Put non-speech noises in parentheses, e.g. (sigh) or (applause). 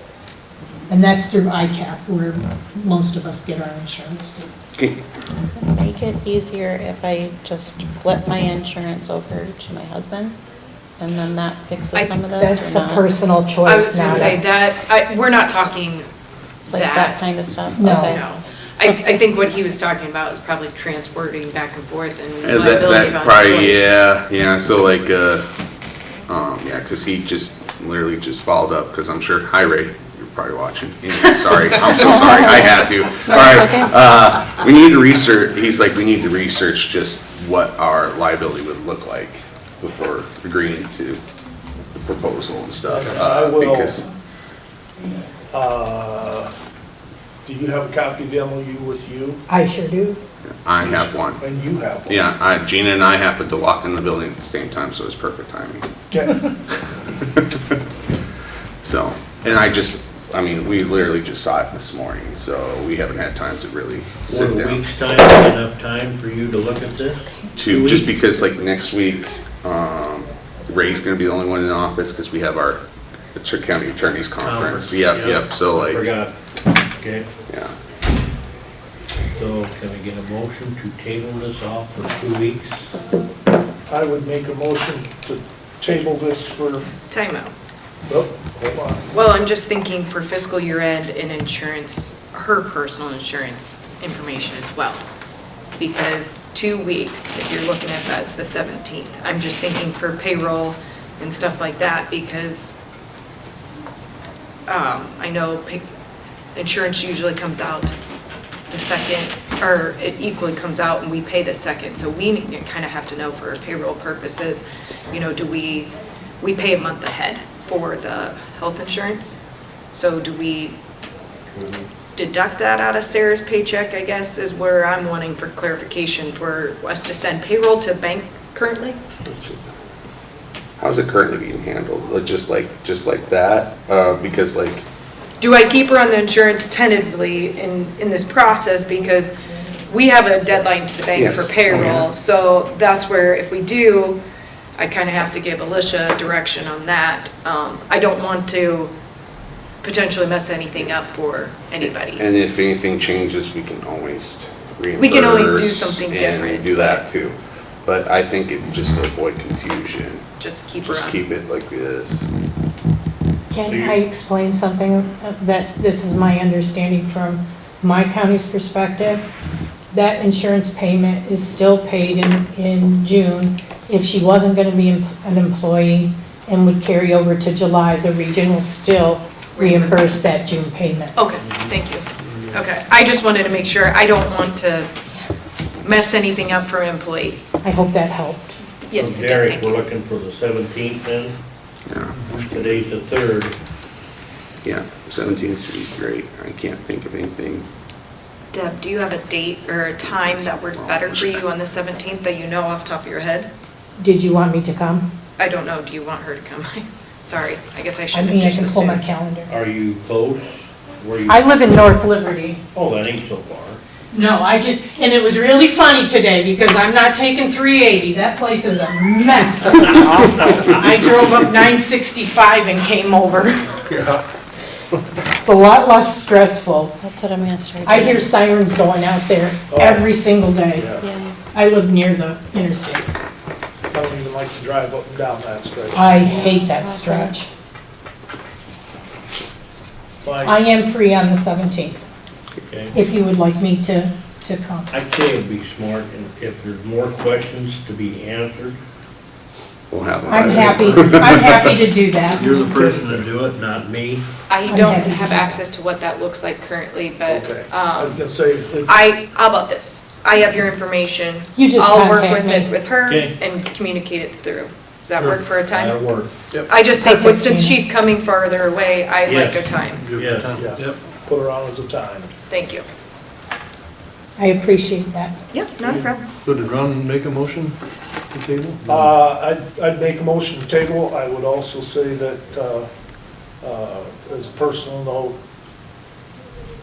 And that's through ICAP, where most of us get our insurance. through. Okay, Make it easier if I just flip my insurance over to my husband, and then that I- fixes some of That's this or a not? personal I was choice, gonna not say a, that, I, we're not talking Oh, Like that kind of stuff? No. Okay. No. I, I think what he was talking about is probably transporting back and forth and and that, liability of that unemployed. probably, yeah, yeah, so like, uh, um, yeah, cause he just literally just followed up, cause I'm sure, hi Ray, you're probably watching. Anyway, Sorry, I'm (laughs) so sorry, I had to. Alright, Okay. uh, we need to research, he's like, we need to research just what our liability would look like before agreeing to the proposal and stuff. I uh, will. because- Uh, Do you have a copy of the MOU with you? I sure do. I have one. And you have one? Yeah, I, Gina and I happened to walk in the building at the same time, so it was perfect timing. (laughs) Okay. So, and I just, I mean, we literally just saw it this morning, so we haven't had time to really sit Would a down. week's time be enough time for you to look at this? To, just because like next week, um, Ray's gonna be the only one in the office because we have our Tri- county attorney's conference. Conference, Yep, yeah. yep, so like, Forgot. Okay, yeah. so can I get a motion to table this off for two weeks? I would make a motion to table this for, Timeout. oh, hold on. Well, I'm just thinking for fiscal year end and insurance, her personal insurance information as well. Because two weeks, if you're looking at that, it's the 17th. I'm just thinking for payroll and stuff like that because um, I know pay- insurance usually comes out the second, or it equally comes out and we pay the second. So we kind of have to know for payroll purposes, you know, do we, we pay a month ahead for the health insurance? So do we deduct that out of Sarah's paycheck, I guess, is where I'm wanting for clarification for us to send payroll to bank currently? How's it currently being handled? Like, Just like, just like that? Uh, because like, do I keep her on the insurance tentatively in, in this process? Because we have a deadline to the bank Yes. Oh, for payroll, so that's where if we do, I kind of have to give Alicia direction on that. Um, I don't want to potentially mess anything up for anybody. and if anything changes, we can always reimburse. We can always do something different. And do that too. But I think it, just to avoid confusion, Just keep her just on. keep it like this. Can I explain something that, this is my understanding from my county's perspective? That insurance payment is still paid in, in June. If she wasn't gonna be em- an employee and would carry over to July, the region will still reimburse that June payment. Okay, thank you. Okay, I just wanted to make sure, I don't want to mess anything up for an employee. I hope that helped. Yes, So, it did, Derek, thank we're you. looking for the 17th then? Yeah. Today's the 3rd. Yeah, seventeen should be great. I can't think of anything. Deb, do you have a date or a time that works better for you on the 17th that you know off the top of your head? Did you want me to come? I don't know, do you want her to come? (laughs) Sorry, I guess I I should have mean, I just can pull my assumed. calendar. Are you close? Were you? I live in North Liberty. Oh, that ain't so far. No, I just, and it was really funny today because I'm not taking 380. That place is a mess. I drove up 965 and came over. It's a lot less stressful. That's what I'm gonna start. I hear sirens going out there Oh, every single day. Yes. I live near the interstate. I don't even like to drive up and down that stretch. I hate that stretch. I Fine. am free on the 17th, Okay. if you would like me to, to come. I'd say it'd be smart and if there's more questions to be answered. We'll have. one. I'm happy, I'm happy to do that. You're the person to do it, not me. I I'm don't happy to have do that. access to what that looks like currently, but Okay. I was um, gonna say, if- I, how about this? I have your information. You just I'll work contact with me. it with her Okay. and communicate it through. Does that work for a That'll time? work. I just think, Perfect, since Gina. she's coming farther away, I like a Yes. time. Yes. yes, put her on as a time. Thank you. I appreciate that. Yep, not a problem. So did Ron make a motion to table? Uh, I'd, I'd make a motion to table. I would also say that, uh, uh, as a personal note,